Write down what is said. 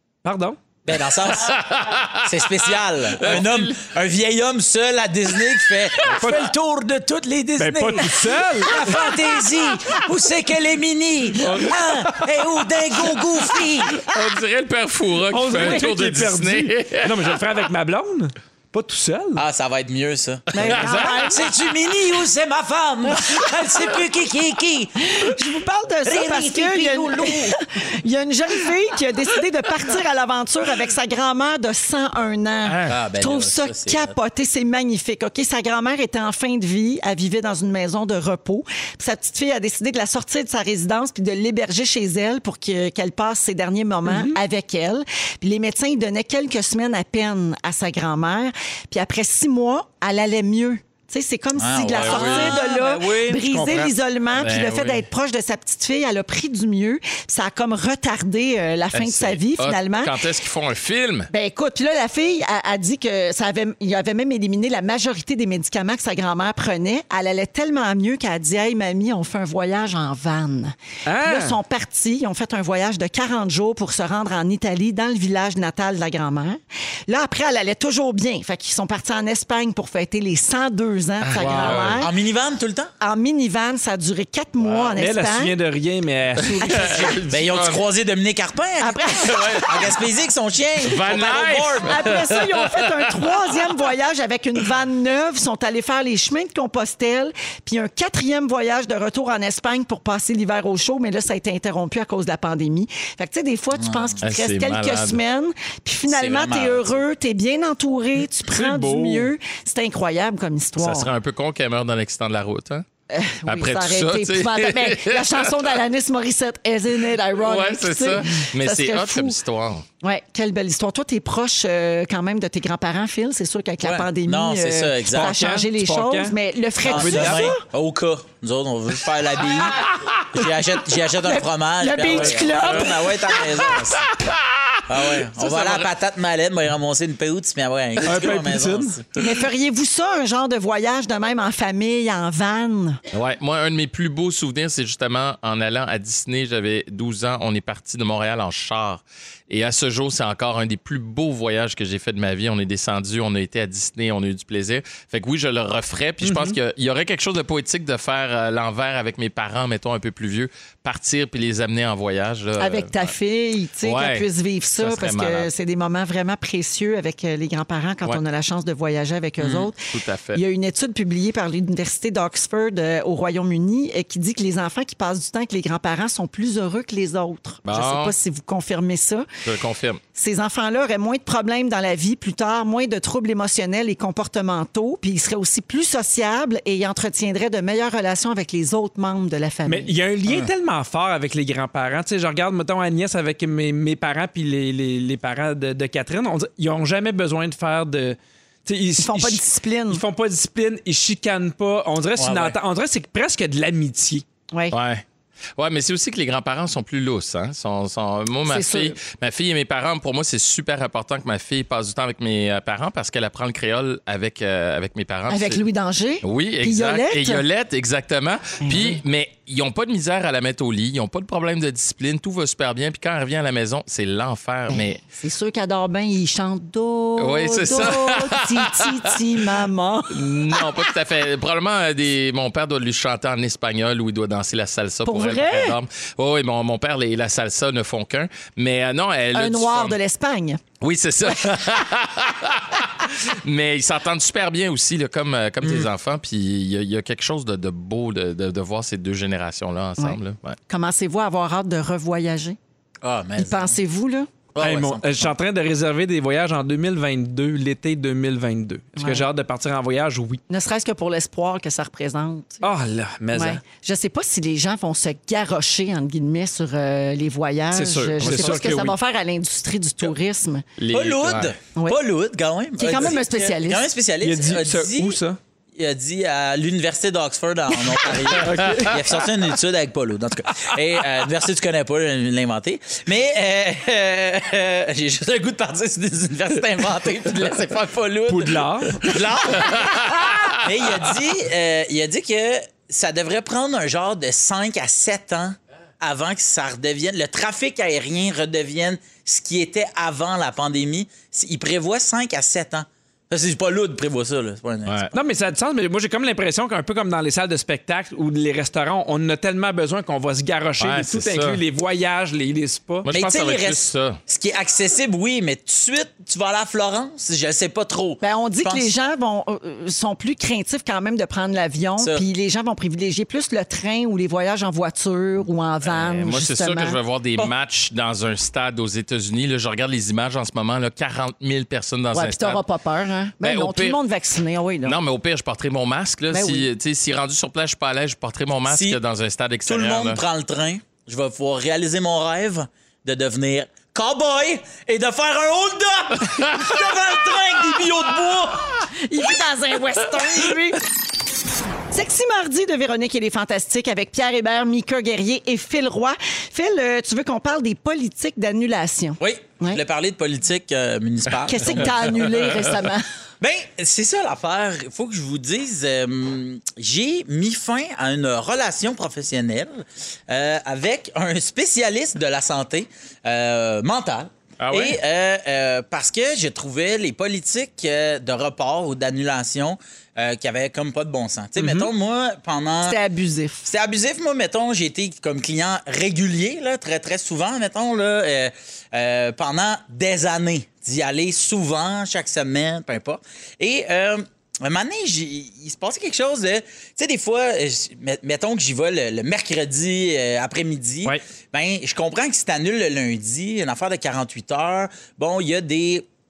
Pardon? Ben, dans le sens, c'est spécial. Un homme, un vieil homme seul à Disney qui fait fais le tour de toutes les Disney. Ben, pas tout seul! La fantaisie, où c'est qu'elle est mini? Hein? Et où Dingo Goofy? On dirait le père Foura qui fait un dirait tour qu'il de est perdu. Disney. non, mais je vais le ferai avec ma blonde. Pas tout seul. Ah, ça va être mieux, ça. Mais quand même, C'est-tu mini ou c'est ma femme? Elle sait plus qui qui est qui. je vous parle de ça Riri, parce qu'il y, a Pipi, une- Loulou. il y a une jeune fille qui a décidé de partir à l'aventure avec sa grand-mère de 101 ans. Ah, ben je trouve là, ça, ça, c'est capoté, c'est magnifique. OK, sa grand-mère était en fin de vie, elle vivait dans une maison de repos. Puis sa petite fille a décidé de la sortir de sa résidence puis de l'héberger chez elle pour que- qu'elle passe ses derniers moments avec elle. Puis les médecins ils donnaient quelques semaines à peine à sa grand-mère, puis après six mois, elle allait mieux. Tu sais, c'est comme Ah, si de la ouais, sortir oui. de là, Ah, ben oui, je briser comprends. l'isolement, puis Ben le fait oui. d'être proche de sa petite fille, elle a pris du mieux. Puis Ça a comme retardé euh, Ben, la fin de sa vie, Ah, finalement. Quand est-ce qu'ils font un film? Ben écoute, puis là, la fille a, a dit que ça avait, il avait même éliminé la majorité des médicaments que sa grand-mère prenait. Elle allait tellement mieux qu'elle a dit Hey, mamie, on fait un voyage en van. Ah! Puis Là, ils sont partis. Ils ont fait un voyage de 40 jours pour se rendre en Italie, dans le village natal de la grand-mère. Là, après, elle allait toujours bien. Fait qu'ils sont partis en Espagne pour fêter les 102 ans Ah, de sa grand-mère. En minivan tout le temps? En minivan, ça a duré quatre mois en Mais elle, elle se Espagne. souvient de rien, mais elle sourit. Ben, ils ont-tu croisé Dominique Carpin? Après- En Gaspésie avec son chien. Van On parle au Life. board. Après ça, ils ont fait un troisième voyage avec une vanne neuve. Ils sont allés faire les chemins de Compostelle. Puis un quatrième voyage de retour en Espagne pour passer l'hiver au chaud. Mais là, ça a été interrompu à cause de la pandémie. Fait que, tu sais, des fois, tu penses qu'il Ah, te c'est reste quelques malade. semaines. Puis finalement, C'est vraiment t'es heureux, t'es bien entouré, tu prends beau. du mieux. C'est incroyable comme histoire. Euh, Ça serait un peu con qu'elle meure dans l'accident de la route. Hein? Oui, Après tout aurait ça, été tu sais. épouvantable. Mais la chanson d'Alanis Morissette, Isn't it ironic? Ouais, c'est tu sais, ça. Mais ça c'est serait hot fou. comme histoire. Ouais, quelle belle histoire. Toi, t'es proche euh, quand même de tes grands-parents, Phil. C'est sûr qu'avec la Ouais. pandémie, euh, Non, c'est ça, exact. a changé Tu les pars quand? choses. Mais le Ah, ferais-tu, c'est ça? demain. Au cas. Nous autres, on veut faire la bille. J'y achète, j'y achète un fromage. le puis ah Beach ouais, Club. on retourne, Ah ouais, t'as raison. aussi. Ah ouais. On va ça aller va- à la patate malade, on va y ramasser une pelouse, mais ouais, un, Un petit peu pain en maison. poutine. aussi. Mais feriez-vous ça, un genre de voyage de même en famille, en van? Ouais, moi, un de mes plus beaux souvenirs, c'est justement en allant à Disney. J'avais 12 ans. On est parti de Montréal en char. Et à ce jour, c'est encore un des plus beaux voyages que j'ai fait de ma vie. On est descendu, on a été à Disney, on a eu du plaisir. Fait que oui, je le referais. Puis je Mhm. pense qu'il y a- il y aurait quelque chose de poétique de faire euh, l'envers avec mes parents, mettons un peu plus vieux, partir puis les amener en voyage. là. Euh, Avec ta fille, tu sais, Ouais. qu'elle puisse vivre ça, Ça serait parce que malade. c'est des moments vraiment précieux avec euh, les grands-parents quand Ouais. Mhm. on a la chance de voyager avec eux autres. tout à fait. Il y a une étude publiée par l'Université d'Oxford euh, au Royaume-Uni euh, qui dit que les enfants qui passent du temps avec les grands-parents sont plus heureux que les autres. Je ne sais Bon. pas si vous confirmez ça. Je le confirme. ces enfants-là auraient moins de problèmes dans la vie plus tard, moins de troubles émotionnels et comportementaux, puis ils seraient aussi plus sociables et ils entretiendraient de meilleures relations avec les autres membres de la Mais famille. il y a un Ah. lien tellement fort avec les grands-parents. Tu sais, je regarde, mettons, Agnès avec mes, mes parents puis les, les- les parents de, de Catherine. On dit- ils n'ont jamais besoin de faire de... tu sais, Ils, Ils font pas de discipline. Ils font pas de discipline, ils chicanent pas. On dirait, que c'est Ouais, une ouais. entente- on dirait que c'est presque de l'amitié. Ouais. Ouais. Ouais, mais c'est aussi que les grands-parents sont plus lousses. Hein? Sont, sont- Moi, ma C'est fille, sûr. ma fille et mes parents, pour moi, c'est super important que ma fille passe du temps avec mes euh, parents parce qu'elle apprend le créole avec, euh, avec mes parents. Avec C'est- Louis Danger. Oui, Puis exact. Yolette. Et Yolette, exactement. Puis, mais ils n'ont pas de misère à la mettre au lit, ils n'ont pas de problème de discipline, tout va super bien. Puis quand elle revient à la maison, c'est l'enfer. Ben. Mais C'est sûr qu'Adore bien, il chante Do. Oui, c'est do, ça. Ti, ti, ti, maman. non, pas tout à fait. Probablement, euh, des... mon père doit lui chanter en espagnol ou il doit danser la salsa Pour pour, elle, vrai? par exemple. oui, mon, mon père et la salsa ne font qu'un. Mais euh, non, elle. a Un du noir fun. de l'Espagne. Oui, c'est ça. Mais ils s'entendent super bien aussi, là, comme, euh, comme tes enfants. Puis il y, a- il y a quelque chose de, de beau de, de- de voir ces deux générations-là ensemble. là. Ouais. Commencez-vous à avoir hâte de revoyager? Ah, mais. Y pensez-vous, là? Ouais, Hey, ouais, mon- ça me- euh, je suis en train de réserver des voyages en 2022, l'été 2022. Est-ce Ouais. que j'ai hâte de partir en voyage? Oui. Ne serait-ce que pour l'espoir que ça représente. tu sais. Ah là, mais Ouais. hein. Je sais pas si les gens vont se garrocher, entre guillemets, sur euh, les voyages. C'est sûr. Je C'est sais pas sûr ce que, que ça oui. va faire à l'industrie du Euh, tourisme. Les- Pas lourd. ouais. Ouais. Pas lourd, quand même. Qui est quand Euh, même un dit- spécialiste. Quand même un il spécialiste. Euh, a dit, ça, où ça? Il a dit à l'Université d'Oxford en Ontario. Il a sorti une étude avec Polo, en tout cas. Et euh, l'université, tu connais pas, je viens de l'inventer. Mais euh, euh, euh, j'ai juste le goût de partir sur des universités inventées puis de laisser faire Polo. Poudlard. Mais il a dit, euh, il a dit que ça devrait prendre un genre de 5 à 7 ans avant que ça redevienne, le trafic aérien redevienne ce qui était avant la pandémie. Il prévoit 5 à 7 ans. Ça, C'est pas lourd de prévoir ça. là. C'est pas un- Ouais. Non, mais ça a du sens. Mais moi, j'ai comme l'impression qu'un peu comme dans les salles de spectacle ou les restaurants, on en a tellement besoin qu'on va se garocher, Ouais, les- tout c'est inclus, ça. les voyages, les, les spas. Moi, je Mais pense que tu sais, ça va les être juste restes- ça. Ce qui est accessible, oui, mais tout de suite, tu vas aller à Florence, je sais pas trop. Ben, on dit Je que les pense- gens vont, euh, euh, sont plus craintifs quand même de prendre l'avion, Ça. puis les gens vont privilégier plus le train ou les voyages en voiture ou en van. Euh, moi, c'est sûr que justement. je vais voir des matchs dans un stade aux États-Unis. Là, je regarde les images en ce moment, là, 40 000 personnes dans Ouais, un puis stade. t'auras pas peur, hein? Ben Ben, non, au tout le pire- monde vacciné, ah oui, là. Non, mais au pire, je porterai mon masque. Là, Ben si, oui. tu sais, si rendu sur place, je suis pas à l'aise, je porterai mon masque Si dans un stade Tout le extérieur. monde là. prend le train. Je vais pouvoir réaliser mon rêve de devenir cowboy et de faire un hold-up devant le train avec des billots de bois. Il vit dans un western, lui. Sexy Mardi de Véronique et les Fantastiques avec Pierre Hébert, Mika Guerrier et Phil Roy. Phil, euh, tu veux qu'on parle des politiques d'annulation? Oui, Ouais. je voulais parler de politique euh, municipale. Qu'est-ce que t'as annulé récemment? Ben, c'est ça l'affaire. Il faut que je vous dise, euh, j'ai mis fin à une relation professionnelle euh, avec un spécialiste de la santé euh, mentale. Ah ouais? Et euh, euh, parce que je trouvais les politiques euh, de report ou d'annulation euh, qui avaient comme pas de bon sens. Tu Mm-hmm. sais, mettons, moi, pendant... C'était abusif. C'est abusif, moi, mettons, j'ai été comme client régulier, là, très, très souvent, mettons, là, euh, euh, pendant des années, d'y aller souvent, chaque semaine, peu importe. Et euh, un moment donné, j'ai- il se passait quelque chose de... Tu sais, des fois, euh, je- met- mettons que j'y vais le, le mercredi euh, après-midi, Ouais. ben je comprends que si t'annules le lundi, une affaire de 48 heures, bon, il y a des...